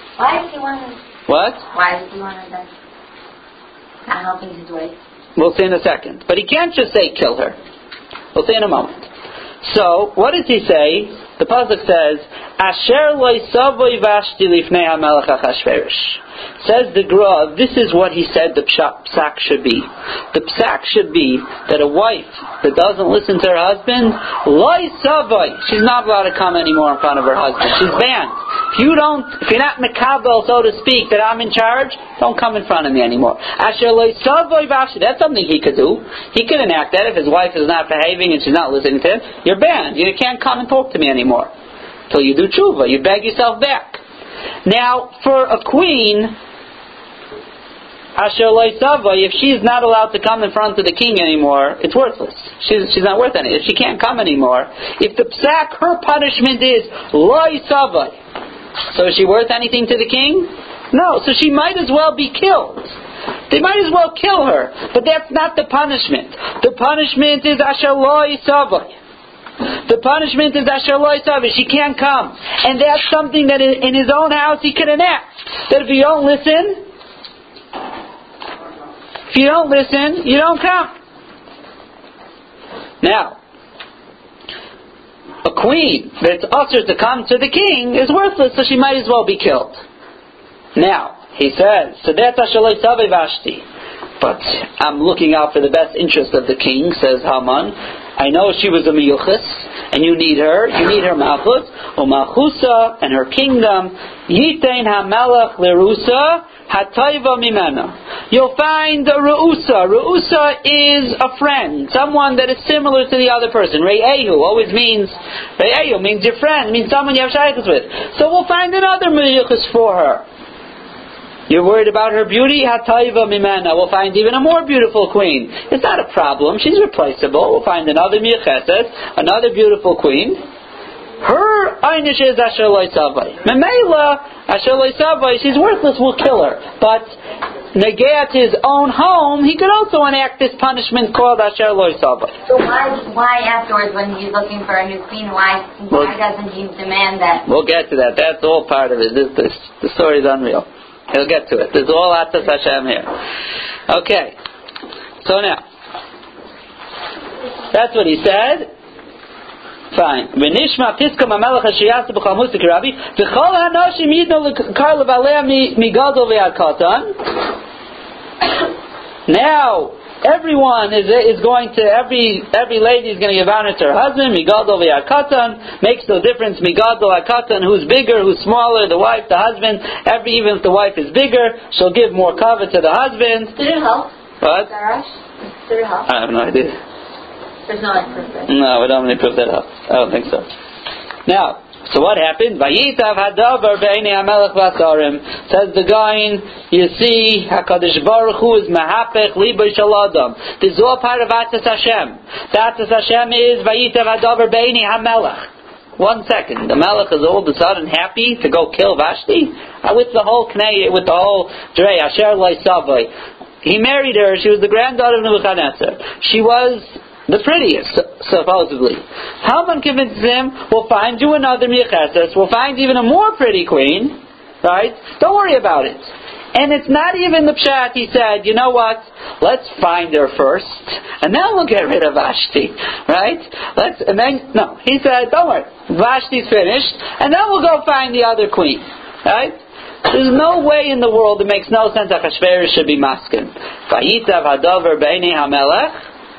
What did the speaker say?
Why does he want to? What? Why does he want to then? Not helping his wife. We'll see in a second. But he can't just say kill her. We'll see in a moment. So, what does he say? The pasuk says, "Asher loy savoy vashti lifnei hamelech Achashverosh." Says the Gra, this is what he said the psak should be. The psak should be that a wife that doesn't listen to her husband, she's not allowed to come anymore in front of her husband. She's banned. If you don't, if you're not makabel, so to speak, that I'm in charge, don't come in front of me anymore. Asher that's something he could do. He could enact that if his wife is not behaving and she's not listening to him. You're banned. You can't come and talk to me anymore. Till you do tshuva, you beg yourself back. Now, for a queen, if she's not allowed to come in front of the king anymore, it's worthless. She's, she's not worth anything. She can't come anymore, if the psak, her punishment is loy savoy, so is she worth anything to the king? No, so she might as well be killed. They might as well kill her, but that's not the punishment. The punishment is asher loy savoy. The punishment is asher. She can't come, and that's something that in his own house he could enact. That if you don't listen, if you don't listen, you don't come. Now, a queen that's ushered to come to the king is worthless, so she might as well be killed. Now, he says, Ashalei Savei Vashti. But I'm looking out for the best interest of the king, says Haman. I know she was a miyuchas, and you need her. You need her malchus, or malchusa, and her kingdom. Yitein hamelech lerusa, hatayva mimena. You'll find a reusa. Reusa is a friend, someone that is similar to the other person. Re'ehu always means, Re'ehu means your friend, means someone you have shaykhs with. So we'll find another miyuchas for her. You're worried about her beauty? Hataiva mimena. We'll find even a more beautiful queen. It's not a problem. She's replaceable. We'll find another miacheses, another beautiful queen. Her einish is asher loisavai. Memela asher loisavai. She's worthless. We'll kill her. But negat his own home, he could also enact this punishment called asher loisavai. So why, why afterwards, when he's looking for a new queen, why, why doesn't he demand that? We'll get to that. That's all part of it. This, this, the story is unreal. He'll get to it. There's all Atas Hashem here. Okay. So now, that's what he said. Fine. Now, everyone is is going to every every lady is going to give honor to her husband. Migadol v'yakatan makes no difference. Migadol akatan, who's bigger, who's smaller, the wife, the husband. Every even if the wife is bigger, she'll give more cover to the husband. Did it help? What? Did it help? I have no idea. There's no like proof. No, we don't really prove that up. I don't think so. Now, so what happened? Says the guy, you see, Hakadosh Baruch Hu is mahapech libo shaladam. This is all part of Atzas Hashem. The Atzas Hashem is Vayitav hadavar be'eni hamelech. One second, the Melech is all of a sudden happy to go kill Vashti Uh, with the whole Knei, with the whole Drei Asher loisavoi, He married her. She was the granddaughter of Nebuchadnezzar. She was the prettiest, supposedly. Haman convinces him, we'll find you another Miacheses, we'll find even a more pretty queen, right? Don't worry about it. And it's not even the pshat, he said, you know what, let's find her first, and then we'll get rid of Vashti, right? Let's, and then, no, he said, don't worry, Vashti's finished, and then we'll go find the other queen, right? There's no way in the world, it makes no sense that Achashverosh should be maskin. Vayitav hamelech,